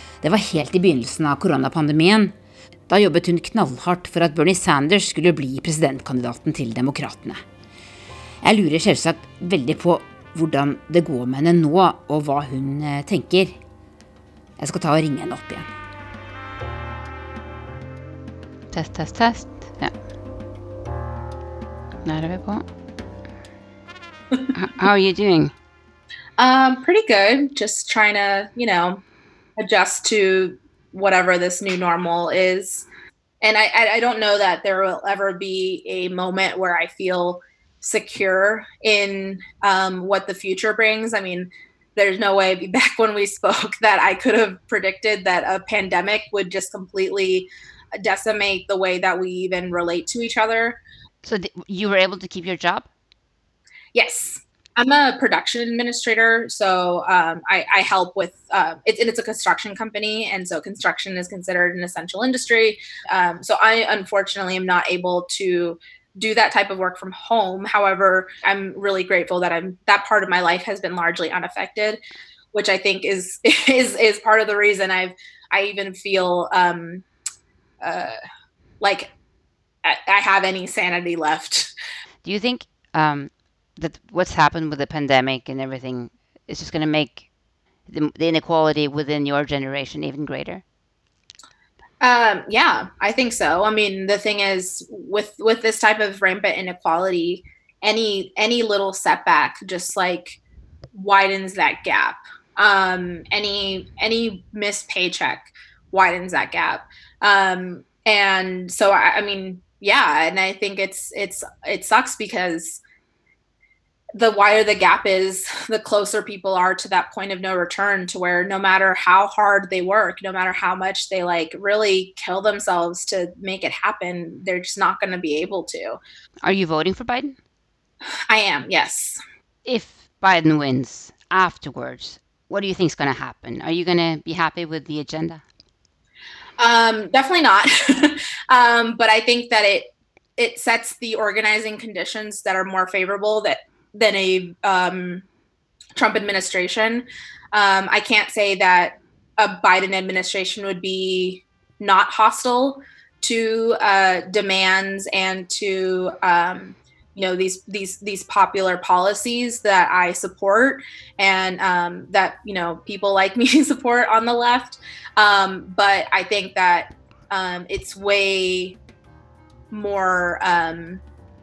Det var helt i begynnelsen av koronapandemien. Da jobbet hun knallhardt for at Bernie Sanders skulle bli presidentkandidaten til Demokratene. Jeg lurer selvsagt veldig på hvordan det går med henne nå, og hva hun eh, tenker. Jeg skal ta og ringe henne opp igjen. Test, test, test. Ja. Der er vi på. How are you doing? Um, pretty good. Just trying to, you know, adjust to whatever this new normal is. And I, I don't know that there will ever be a moment where I feel secure in um, what the future brings. I mean, there's no way back when we spoke that I could have predicted that a pandemic would just completely decimate the way that we even relate to each other. So th- you were able to keep your job? Yes. I'm a production administrator, so um, I, I, help with uh, it, it's a construction company, and so construction is considered an essential industry. Um, so I unfortunately am not able to do that type of work from home. However, I'm really grateful that I'm that part of my life has been largely unaffected, which I think is is is part of the reason I've I even feel um, uh, like I, I have any sanity left. Do you think um, that what's happened with the pandemic and everything is just going to make the, the, inequality within your generation even greater? Um, yeah, I think so. I mean, the thing is, with with this type of rampant inequality, any any little setback just like widens that gap. Um, any any missed paycheck widens that gap. Um, and so, I, I mean, yeah, and I think it's it's it sucks because the wider the gap is, the closer people are to that point of no return to where no matter how hard they work, no matter how much they like really kill themselves to make it happen, they're just not going to be able to. Are you voting for Biden? I am, yes. If Biden wins afterwards, what do you think is going to happen? Are you going to be happy with the agenda? Um, definitely not. um, but I think that it it sets the organizing conditions that are more favorable that than a um, Trump administration. Um, I can't say that a Biden administration would be not hostile to uh, demands and to um, you know these these these popular policies that I support and um, that you know people like me support on the left. Um, but I think that um, it's way more um,